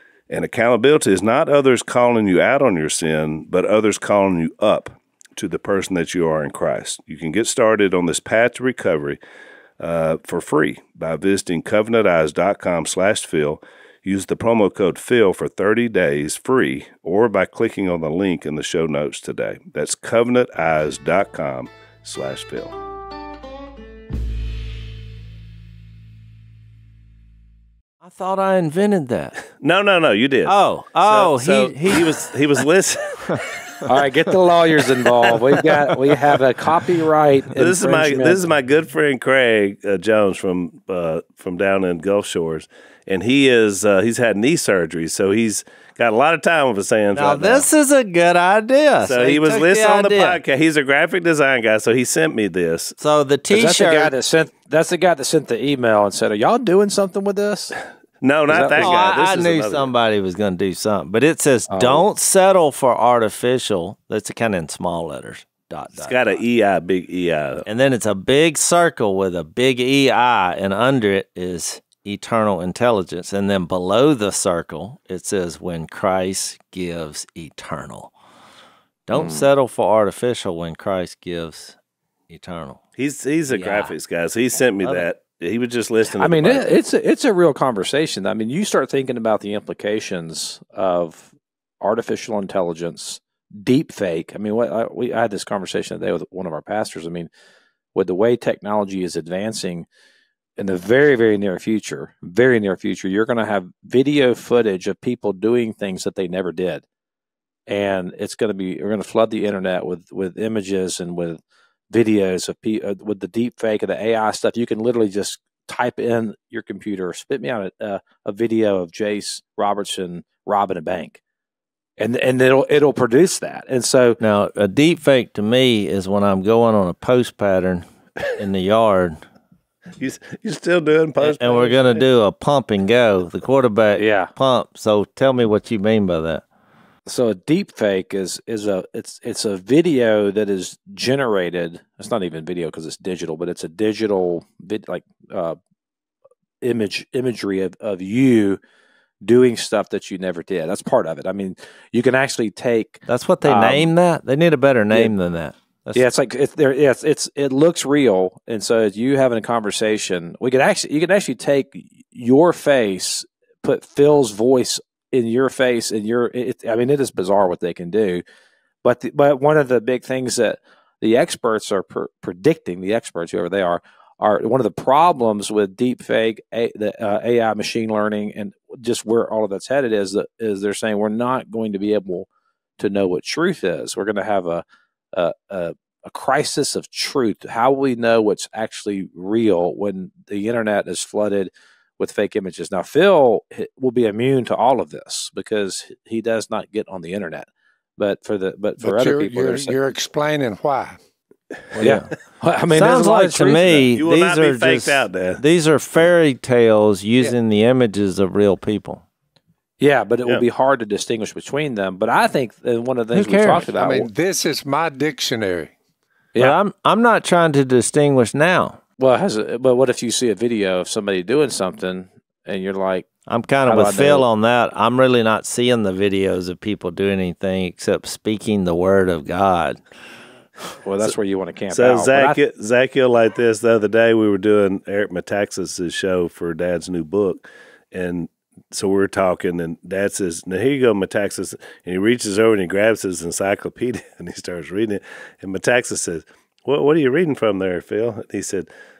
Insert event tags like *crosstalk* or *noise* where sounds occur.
And accountability is not others calling you out on your sin, but others calling you up to the person that you are in Christ. You can get started on this path to recovery uh, for free by visiting covenanteyes.com slash Phil Use the promo code PHIL for 30 days free or by clicking on the link in the show notes today. That's covenanteyes.com slash Phil. I thought I invented that. *laughs* No, no, no, you did. Oh, oh, so, he, so he, he was he was listening. *laughs* All right, get the lawyers involved. We've got we have a copyright. *laughs* This is my this is my good friend Craig uh, Jones from uh, from down in Gulf Shores and he is uh, he's had knee surgery, so he's got a lot of time with his hands. Now right this now. is a good idea. So, so he, he, was listening on the podcast. He's a graphic design guy, so he sent me this. So the T-shirt. That's the guy that sent. That's the guy that sent the email and said, "Are y'all doing something with this?" No, not that, that no, guy. I, I knew somebody guy. was going to do something, but it says, oh. "Don't settle for artificial." That's kind of in small letters. Dot, it's dot, got dot. an EI, big EI. And then it's a big circle with a big EI, and under it is eternal intelligence. And then below the circle, it says, when Christ gives eternal. Don't mm. settle for artificial when Christ gives eternal. He's he's a yeah. graphics guy, so he sent me that. It. He was just listening. I mean, it, it's a, it's a real conversation. I mean, you start thinking about the implications of artificial intelligence, deep fake. I mean, what I, we I had this conversation today with one of our pastors. I mean, with the way technology is advancing, in the very, very near future, very near future, you're going to have video footage of people doing things that they never did. And it's going to be, we're going to flood the internet with, with images and with videos of people, uh, with the deep fake of the AI stuff. You can literally just type in your computer, spit me out a, a video of Jase Robertson robbing a bank. And, and it'll it'll produce that. And so now a deep fake to me is when I'm going on a post pattern in the yard you you still doing post? And we're gonna do a pump and go. The quarterback, yeah, pump. So tell me what you mean by that. So a deep fake is is a it's it's a video that is generated. It's not even video because it's digital, but it's a digital vid, like uh, image imagery of, of you doing stuff that you never did. That's part of it. I mean, you can actually take. That's what they um, name that. They need a better name yeah, than that. That's yeah, it's like it's there. Yeah, it's, it's it looks real, and so you having a conversation, we could actually you could actually take your face, put Phil's voice in your face, and your. It, I mean, it is bizarre what they can do, but the, but one of the big things that the experts are pr- predicting, the experts whoever they are, are one of the problems with deep fake, the uh, AI, machine learning, and just where all of that's headed is that is they're saying we're not going to be able to know what truth is. We're going to have a a, a, a crisis of truth. How will we know what's actually real when the internet is flooded with fake images? Now, Phil will be immune to all of this because he does not get on the internet. But for the but for But other you're, people, you're, they're you're explaining why. *laughs* yeah. I mean, Sounds like to me these are just, out, Dad. These are fairy tales using the images of real people. Yeah, but it Yeah. will be hard to distinguish between them. But I think uh, one of the things we talked about. I mean, this is my dictionary. But Yeah. I'm I'm not trying to distinguish now. well, has it, but what if you see a video of somebody doing something and you're like, I'm kind of How do with Phil on that. I'm really not seeing the videos of people doing anything except speaking the word of God. well, that's where you want to camp So out. But I- Zach, Zacchael, like this the other day, we were doing Eric Metaxas' show for Dad's new book, and so we're talking, and Dad says, "Now here you go, Metaxas," and he reaches over and he grabs his encyclopedia *laughs* and he starts reading it, and Metaxas says, "What what are you reading from there, Phil?" And he said.